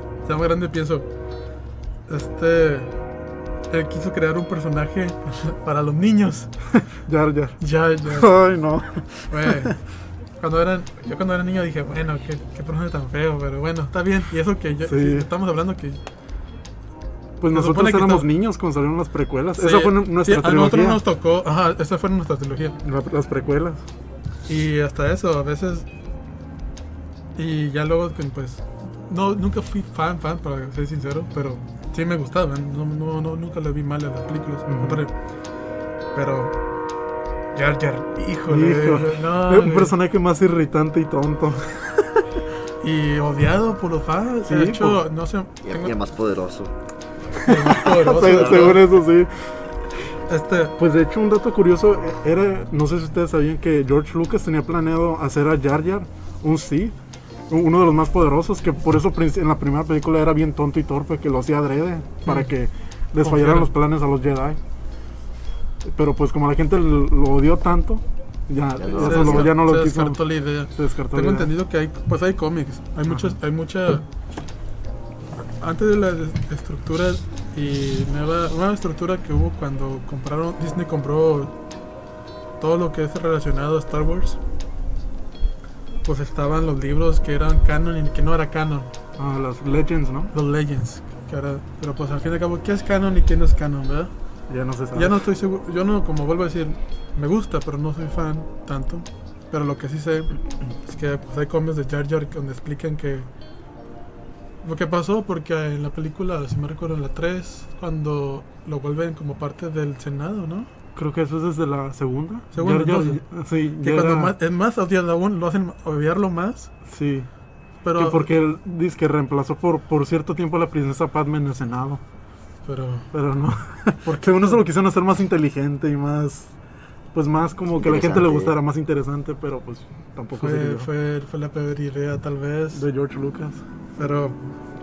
ya más grande, pienso... Este... Él quiso crear un personaje para los niños. Jar Jar. Ya, ya. Ay, no. Güey, cuando era, yo cuando era niño dije, bueno, qué, qué personaje tan feo, pero bueno, está bien. Y eso que yo, Sí. estamos hablando que... Pues Se nosotros supone que éramos to- niños cuando salieron las precuelas. Esa fue nu- Sí, nuestra A nosotros trilogía. nos tocó, ajá, esa fue nuestra trilogía. La- las precuelas. Y hasta eso, a veces. Y ya luego, que, pues. No, nunca fui fan, fan, para ser sincero, pero sí me gustaban. No, no, no, nunca le vi mal a las películas. Ujú. al contrario. Pero. Jar Jar, híjole. Hijo. no, Era un güey. personaje más irritante y tonto. y odiado por los fans. Sí, de hecho, pues. no sé. Y, Tengo y el más poderoso. el más poderoso, Se- Oh, ¿verdad? según eso, sí. Este. Pues de hecho, un dato curioso eh, era, no sé si ustedes sabían que George Lucas tenía planeado hacer a Jar Jar un Sith, u- uno de los más poderosos, que por eso prin- en la primera película era bien tonto y torpe, que lo hacía adrede, Mm. para que les fallaran Confiaron. los planes a los Jedi. Pero pues como la gente l- lo odió tanto, ya, Ya ya no. se se lo- desca- ya no se lo quiso. descartó la idea. Se descartó. Tengo ya. entendido que hay, pues hay cómics, hay muchos, hay mucha antes de las estructuras y nueva nueva estructura que hubo cuando compraron Disney compró todo lo que es relacionado a Star Wars. Pues estaban los libros que eran canon y que no era canon, Ah, las Legends, ¿no? los Legends, que era, pero pues al fin y al cabo qué es canon y qué no es canon, ¿verdad? Ya no se sabe. Ya no estoy seguro, yo no, como vuelvo a decir, me gusta, pero no soy fan tanto. Pero lo que sí sé es que pues, hay cómics de Jar Jar donde explican que lo que pasó, porque en la película, si me recuerdo, en la 3, cuando lo vuelven como parte del Senado, ¿no? Creo que eso es desde la segunda. Segunda, Jar Jar- entonces. sí, Que ya cuando era- más, es más odiado aún, lo hacen odiarlo más. sí. Pero, Que porque él dice que reemplazó por, por cierto tiempo a la princesa Padme en el Senado. pero Pero no. ¿por qué? Según eso lo quisieron hacer más inteligente y más. Pues más como que a la gente le Interesante. gustara, más interesante, pero pues tampoco Fue, sirvió. fue, fue la peor idea, tal vez. De George Lucas. Pero